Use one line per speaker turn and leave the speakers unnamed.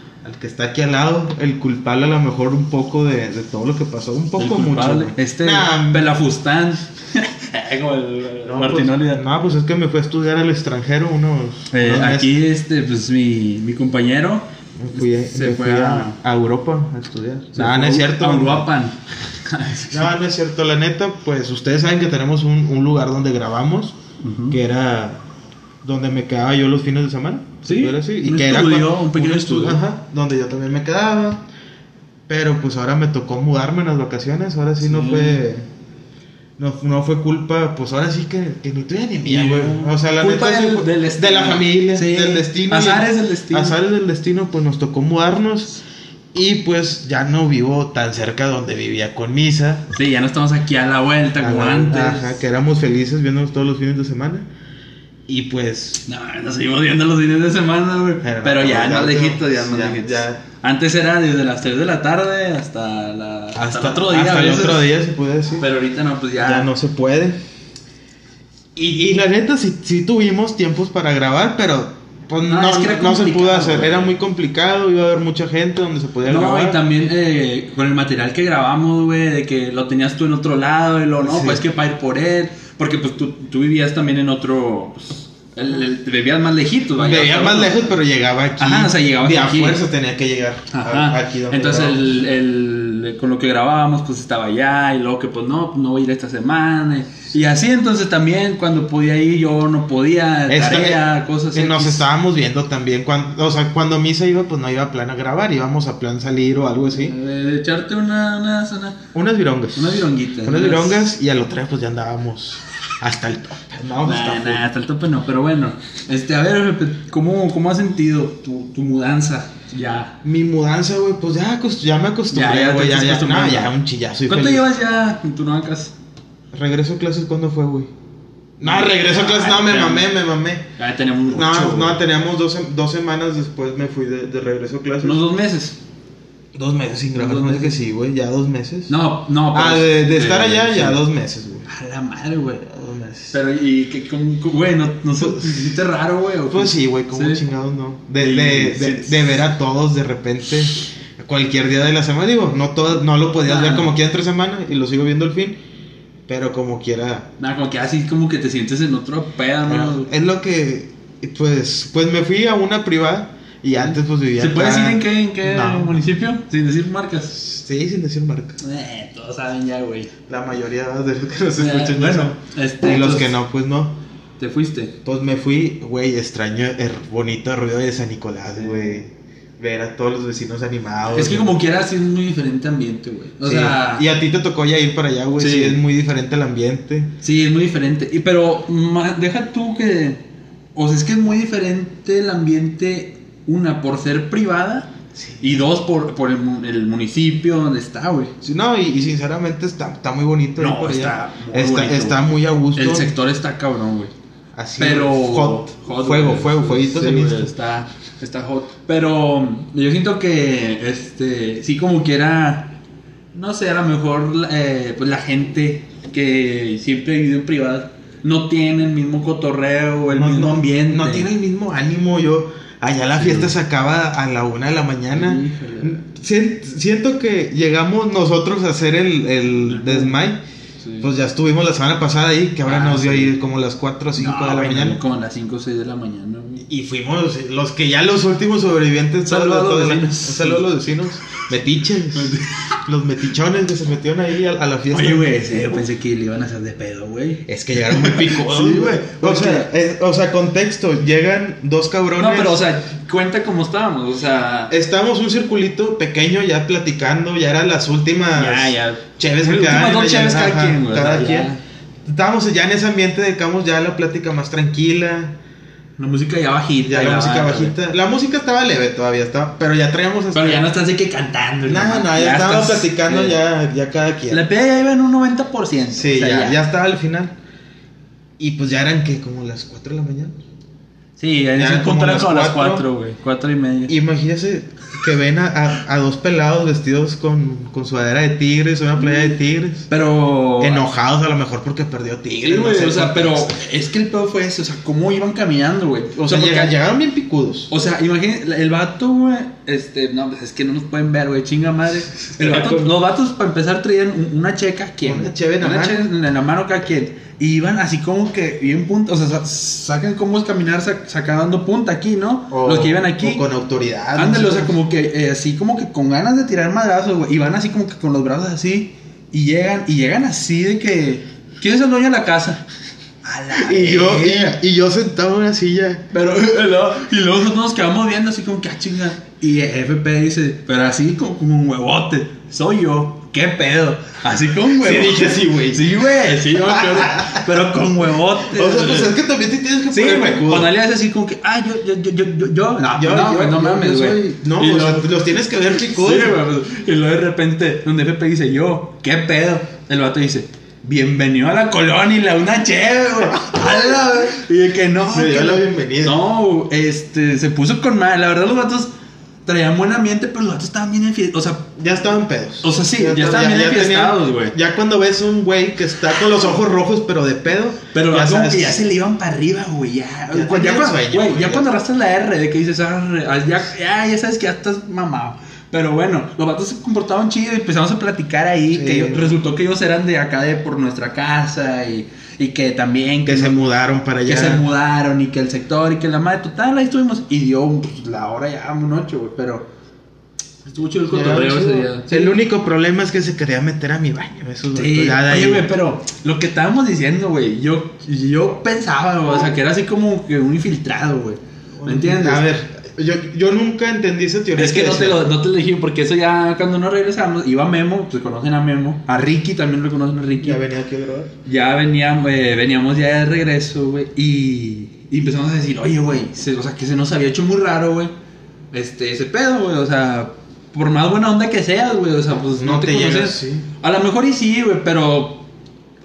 Al que está aquí al lado, el culpable a lo mejor un poco de, de todo lo que pasó, un
el
poco mucho.
culpable,
güey.
este
Nah,
Pelafustán, como el
no,
Martín Ólida.
pues, no, pues es que me fue a estudiar al extranjero unos,
Eh,
unos meses.
aquí este pues mi, mi compañero
Me fui, a-
se
me
fue
fui
a-
a, a Europa a estudiar.
se
No, no
fue
es cierto.
a
güey.
Uruapan.
No, no es cierto. La neta, pues ustedes saben que tenemos un, un lugar donde grabamos,
Ujú.
que era donde me quedaba yo los fines de semana.
Sí,
Era así,
un
que era
estudio,
cuando-
un pequeño estudio.
Ajá, donde yo también me quedaba. Pero pues ahora me tocó mudarme en las vacaciones. Ahora sí, no
Sí.
fue. No, no fue culpa, pues ahora sí que, que ni tuya ni mía,
Ni
güey.
mía.
O sea, la
Culpa
neta sí
del-
fue-
del destino.
de la familia,
Sí.
del destino. y-
Azares del destino.
Azares del destino, pues nos tocó mudarnos. Y pues ya no vivo tan cerca donde vivía con misa.
Sí, ya no estamos aquí a la vuelta como
Ajá,
antes.
Ajá, que éramos felices viéndonos todos los fines de semana. Y pues.
No, nos seguimos viendo los fines de semana, güey. Pero,
Pero
ya, no
no, ya,
lejitos, ya no
ya,
lejitos.
ya.
Antes era desde las 3 de la tarde hasta, la, hasta, el otro día.
Hasta
a
el
veces.
otro día, se puede decir.
Pero ahorita no, pues ya.
ya no se puede. Y, y la neta, sí, sí tuvimos tiempos para grabar, pero pues,
No,
no,
es que era
no se pudo
complicado,
hacer.
güey.
Era muy complicado, iba a haber mucha gente donde se podía
No,
grabar.
y también eh, con el material que grabamos, güey, de que lo tenías tú en otro lado y lo no,
Sí.
pues que para ir por él, porque pues tú, tú vivías también en otro, pues, el- el- te vivías más lejitos, pues, vaya, o
Veía
sea,
más
uno-
lejos, pero llegaba aquí.
Ajá, o sea, llegabas
De
aquí.
a fuerza tenía que llegar. a-
Ajá.
Aquí donde
Entonces
grabamos.
el, el- con lo que grabábamos pues estaba allá y luego que pues no, pues, no voy a ir esta semana y, y así entonces también cuando podía ir yo no podía,
Esta-
tarea, cosas
Y nos
X.
estábamos viendo también, cuando, o sea, cuando Misa iba, pues no iba a plan a grabar, íbamos a plan salir o algo así.
Eh, echarte una, unas- una-
Unas virongas.
unas vironguitas.
Unas virongas y al otro día pues ya andábamos hasta el tope. Andábamos hasta
Nah,
pues, full.
nah, hasta el tope no, pero bueno. Este, a ver, Pepe, ¿cómo, cómo has sentido tu, tu mudanza? Ya.
Mi mudanza, güey, pues ya, acost- ya me
Ya, ya
acostumbré,
te
güey, ya,
estás
ya, nah,
acostumbrando.
ya, un chillazo. y
¿Cuánto
feliz.
llevas ya en tu nueva casa?
¿Regreso a clases cuándo fue, güey? No, regreso a clases,
Ay,
no, me
ya.
mamé, me mamé.
Ya tenemos
No,
ocho,
no,
güey.
teníamos dos, sem- dos semanas después me fui de, de regreso a clases.
unos dos meses.
Dos meses sin grabar,
Dos
no sé
meses.
que sí, güey, ya dos meses.
No, no.
Ah,
pero-
de, de estar
eh,
allá
sí.
ya dos meses, güey.
A la madre, güey.
Dos meses.
Pero, ¿y qué, cómo- cómo- güey? ¿No, no se- se siente raro, güey? o
Pues
qué?
sí, güey, como
Sí.
chingados no. De,
Sí,
de,
sí,
de-
sí.
de ver a todos de repente, cualquier día de la semana, digo, no todo, no lo podías
Ah.
ver como quiera entre semana y lo sigo viendo al fin, pero como quiera.
Nada, como que así, como que te sientes en otro pedo, Ah, ¿no?
Es lo que, pues, pues me fui a una privada y antes pues vivía.
¿Se puede
acá.
decir en qué, en qué
No.
municipio? Sin decir marcas.
Sí, sin decir marca.
Eh, todos saben ya, güey.
La mayoría de los que nos
Eh,
escuchan. ya
bueno,
saben.
este,
y los que
entonces,
no, pues no.
Te fuiste.
Pues me fui, güey, extraño el bonito ruido de San Nicolás, güey. Ver a todos los vecinos animados.
Es que
güey.
como quiera sí es muy diferente ambiente, güey. O
Ah, Sí.
sea,
y a ti te tocó ya ir para allá, güey.
Sí.
Sí. es muy diferente el ambiente.
sí, es muy diferente. Y pero ma- deja tú que o sea, es que es muy diferente el ambiente una por ser privada y dos por, por el, mu- el municipio donde está, güey.
Sí, No, y, y sinceramente está, está muy bonito. ir
No,
para
está
allá.
muy
está,
bonito,
está
güey.
muy a gusto.
El sector está cabrón, güey.
Así,
Pero
hot.
Hot,
fuego,
güey.
fuego, fueguito
Sí,
se
güey,
listo.
está está hot. Pero um, yo siento que este sí como quiera no sé, a lo mejor eh, pues la gente que siempre vive en privado no tiene el mismo cotorreo, el
No-
mismo
no-
ambiente.
No tiene el mismo ánimo. Yo, allá la
Sí.
fiesta se acaba a la una de la mañana.
Híjole.
Sien- siento que llegamos nosotros a hacer el, el desmay.
Sí.
Pues ya estuvimos la semana pasada ahí, que ahora
Ah,
nos dio
sí.
ahí como las 4 o 5
No,
de la
güey,
mañana.
Como a las 5 o 6 de la mañana, güey.
Y fuimos los que ya los últimos sobrevivientes.
Saludo
todos-
a los
todos-
vecinos.
Un saludo a los vecinos. Metiches. los metichones que se metieron ahí a, a la fiesta.
Oye, güey, sí, yo pensé que le iban a hacer de pedo, güey.
Es que llegaron muy picudos,
Sí, güey.
güey. O, sea, es- o sea, contexto. Llegan dos cabrones.
No, pero o sea, cuenta cómo estábamos, o sea,
Estábamos un circulito pequeño ya platicando. Ya eran las últimas.
ya, ya.
Chéves que
Últimas
quedaban,
dos
ya,
cheves cada
ajá,
quien, güey, o
cada
sea, ya.
quien. Estábamos ya en ese ambiente, dedicamos ya la plática más tranquila.
La música ya bajita.
Ya la música
va,
bajita. La música estaba leve todavía, estaba, pero ya traíamos hasta.
Pero ya no estás de que cantando.
No, no, ya, estábamos platicando
eh,
ya, ya cada quien.
La peda ya iba en un 90%.
Sí,
o sea,
ya, ya. estaba al final. Y pues ya eran que como las 4 de la mañana.
Sí, ahí
Ya
se
como
encontraron
las
como las
cuatro.
cuatro, güey. Cuatro y media.
Imagínense que ven a, a- a dos pelados vestidos con, con sudadera de tigres, una playa de tigres.
Pero.
Enojados a lo mejor porque perdió
Oh, Sí,
tigres. no
güey,
sé
o sea,
cuánto.
pero es que el pedo fue ese, o sea, cómo iban caminando, güey.
O
O
sea,
sea, porque-
llega- llegaron bien picudos.
o sea, imagínate, el vato, güey, este, no, pues es que no nos pueden ver, güey, chinga madre. El vato- los vatos, para empezar, traían un- una checa aquí.
Una cheve en la mano.
en la mano cada quien. Y iban así como que bien punta, o sea, sa- sacan cómo es caminar sac- sacando punta aquí, ¿no?
O-
los que iban aquí.
O con autoridad. no
Ándale,
sé
o sea,
cómo.
como que eh, así, como que con ganas de tirar madrazos, güey. Y van así como que con los brazos así. Y llegan, y llegan así de que. ¿Quién es el dueño de la casa? A la
Y yo, y,
verga.
y yo sentado en una silla.
Pero, y luego- y luego nosotros nos quedamos viendo así como que, ah, chinga. Y el FP dice, pero así como, como un huevote. Soy yo. ¿Qué pedo? Así con huevote.
sí, güey.
Sí, güey. Sí, yo me acuerdo. Pero con huevote.
O sea, pues es que también te tienes que
Sí,
poner
güey.
picudo.
Ponele así como que, ah, yo, yo, yo, yo, yo, yo. No,
Yo-
pues no,
yo-
güey, no
yo-
mames,
yo soy-
güey.
No,
Y
pues,
luego-
los, los tienes que ver picudos.
Sí, güey, pues, y luego de repente, donde FP dice yo, ¿qué pedo? El vato dice, bienvenido a la colonia y la una chévere, güey. A la vez. Y de que no.
Me dio
que
la
no.
bienvenida.
No, este, se puso con mal. La verdad, los vatos traían buen ambiente, pero los vatos estaban bien enfie- O sea,
Ya estaban pedos.
O sea, sí, ya estaban bien
tenían-
enfiestados, güey.
Ya cuando ves un güey que está con los ojos rojos, pero de pedo.
pero
ya
ya como
sabes-
que ya se le iban para arriba, güey. Ya,
Ya
Cu- ya,
tenían
cuando,
sueño,
güey,
güey,
ya
ya.
cuando arrastras la R, de que dices, "Arre", ah, ya, ya, ya sabes que ya estás mamado. Pero bueno, los vatos se comportaban chido y empezamos a platicar ahí.
Sí.
Que ellos- resultó que ellos eran de acá, de por nuestra casa y, y que también.
Que se
no-
mudaron para allá.
que se mudaron y que el sector y que la madre total, ahí estuvimos. Y dio pues, la hora ya, un ocho, güey, pero estuvo chido el
Ya,
cotorreo ese
chido.
día.
El único problema es que se quería meter a mi baño. Eso
Sí, oye, güey, pero lo que estábamos diciendo, güey, yo, yo pensaba, güey, o sea, que era así como que un infiltrado, güey. ¿Me entiendes?
A ver, yo, yo nunca entendí esa teoría.
Es que no te,
decía.
lo, no te lo dije, porque eso ya cuando nos regresamos, iba Memo, pues conocen a Memo, a Ricky también lo conocen a Ricky.
Ya venía aquí a grabar.
Ya veníamos, veníamos ya de regreso, güey, y, y empezamos a decir, oye, güey, se- o sea, que se nos había hecho muy raro, güey, este, ese pedo, güey, o sea, por más buena onda que seas, güey, o sea, pues no, te,
llegas,
conoces.
sí.
A lo mejor y sí, güey, pero.